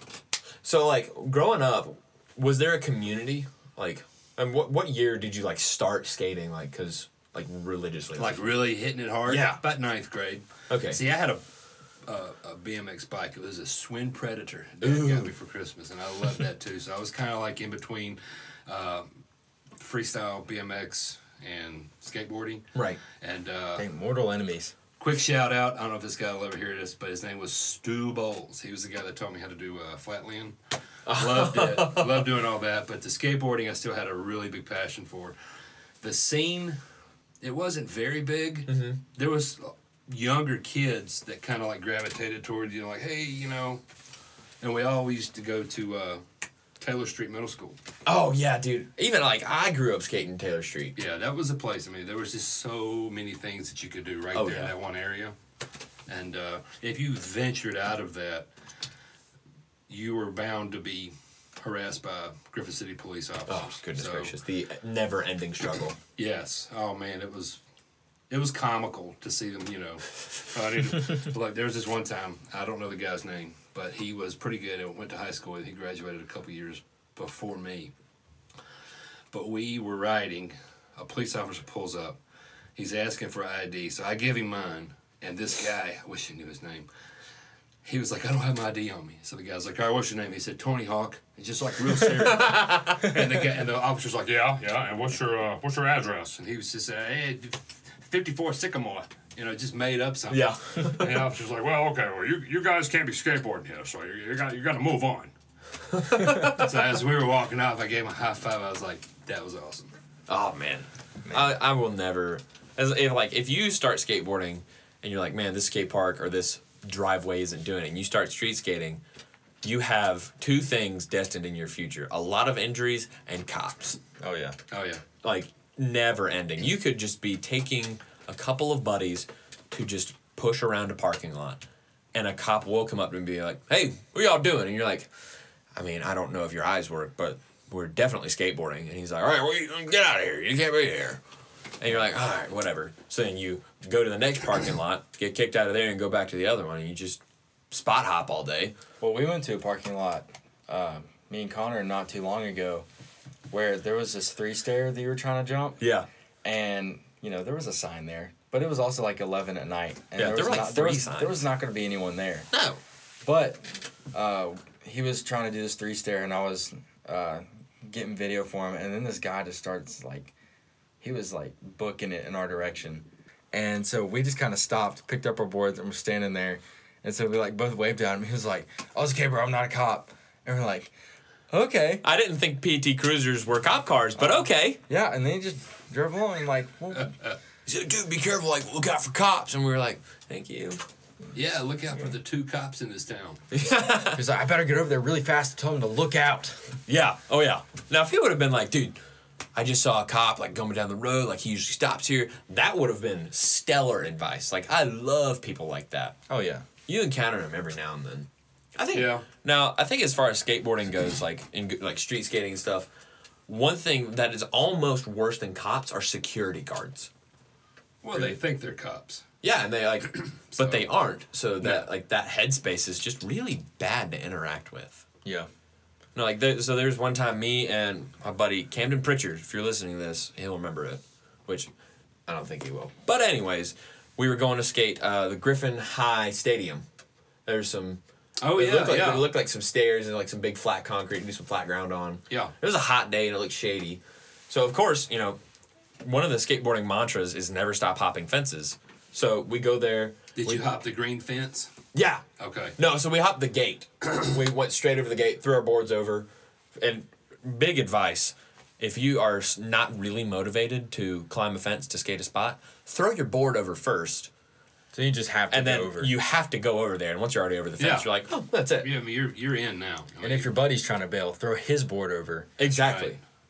So like growing up, was there a community like? And what what year did you like start skating like cause like religiously? like really hitting it hard. Yeah. about ninth grade. Okay. See, I had a a, a BMX bike. It was a Swin Predator. Dad got me for Christmas, and I loved that too. So I was kind of like in between uh, freestyle BMX and skateboarding. right. And uh, Hey, mortal enemies. quick shout out. I don't know if this guy will ever hear this, but his name was Stu Bowles. He was the guy that taught me how to do uh, flatland. Loved it. Loved doing all that. But the skateboarding, I still had a really big passion for. The scene, it wasn't very big. There was younger kids that kind of like gravitated toward you, like, hey, you know. And we all used to go to uh, Taylor Street Middle School. Oh yeah, dude. Even like I grew up skating Taylor Street. Yeah, that was a place. I mean, there was just so many things that you could do right Oh, there yeah. in that one area. And uh, if you ventured out of that, you were bound to be harassed by Griffin City police officers. Oh goodness So, gracious, the never-ending struggle. Yes. Oh man, it was it was comical to see them. You know, I didn't, like there was this one time I don't know the guy's name, but he was pretty good and went to high school and he graduated a couple years before me. But we were riding. A police officer pulls up. He's asking for ID, so I give him mine. And this guy, I wish I knew his name. He was like, I don't have my ID on me. So the guy's like, All right, what's your name? He said, Tony Hawk. And just like real serious. and the guy, and the officer's like, yeah, yeah. And what's your uh, what's your address? And he was just uh, hey, fifty four Sycamore. You know, just made up something. Yeah. and the officer's like, well, okay, well, you, you guys can't be skateboarding here, so you, you got you got to move on. so as we were walking off, I gave him a high five. I was like, that was awesome. Oh man, I, I will never. As if like if you start skateboarding and you're like, man, this skate park or this driveway isn't doing it, and you start street skating, you have two things destined in your future: a lot of injuries and cops. Oh yeah. Oh yeah, like never ending. You could just be taking a couple of buddies to just push around a parking lot, and a cop will come up and be like, "Hey, what y'all doing?" And you're like, "I mean, I don't know if your eyes work, but we're definitely skateboarding." And he's like, "All right, well, you- get out of here. You can't be here." and you're like, all right, whatever. So then you go to the next parking lot, get kicked out of there, and go back to the other one, and you just spot hop all day. Well, we went to a parking lot, uh, me and Connor, not too long ago, where there was this three stair that you were trying to jump, Yeah. and you know there was a sign there, but it was also like eleven at night, and Yeah, there there, was were, like, not, there three was there signs. was not going to be anyone there. No. But uh, he was trying to do this three stair, and I was uh, getting video for him, and then this guy just starts like, he was like booking it in our direction, and so we just kind of stopped, picked up our boards, and we're standing there, and so we like both waved at him. He was like, "Oh, it's okay, bro. I'm not a cop," and we're like, "Okay, I didn't think PT Cruisers were cop cars, but okay. yeah," and then he just drove along, and like, well, He said, dude, be careful, like, look out for cops. And we were like, thank you. Yeah, look out for the two cops in this town. he was like, "I better get over there really fast to tell him to look out." Yeah. Oh, yeah. Now, if he would have been like, dude, I just saw a cop like coming down the road, like he usually stops here, that would have been stellar advice. Like, I love people like that. Oh yeah, You encounter them every now and then. I think. Yeah. Now, I think as far as skateboarding goes, like in like street skating and stuff, one thing that is almost worse than cops are security guards. Well, they think they're cops. Yeah, and they like, So- but they aren't. So that like that headspace is just really bad to interact with. yeah. No, like there, so. There's one time me and my buddy Camden Pritchard. If you're listening to this, he'll remember it, which I don't think he will. But anyways, we were going to skate uh, the Griffin High Stadium. There's some. Oh it yeah, looked like, yeah. It looked like some stairs and like some big flat concrete and do some flat ground on. Yeah. It was a hot day and it looked shady. So of course, you know, one of the skateboarding mantras is never stop hopping fences. So we go there. Did we, you hop the green fence? Yeah. Okay. No, so we hopped the gate. we went straight over the gate, threw our boards over. And big advice if you are s- not really motivated to climb a fence to skate a spot, throw your board over first. So you just have to And go then over. you have to go over there. And once you're already over the fence, Yeah. you're like, oh, that's it. Yeah, I mean, you're you're in now. I and mean, if your buddy's trying to bail, throw his board over. Exactly. Right.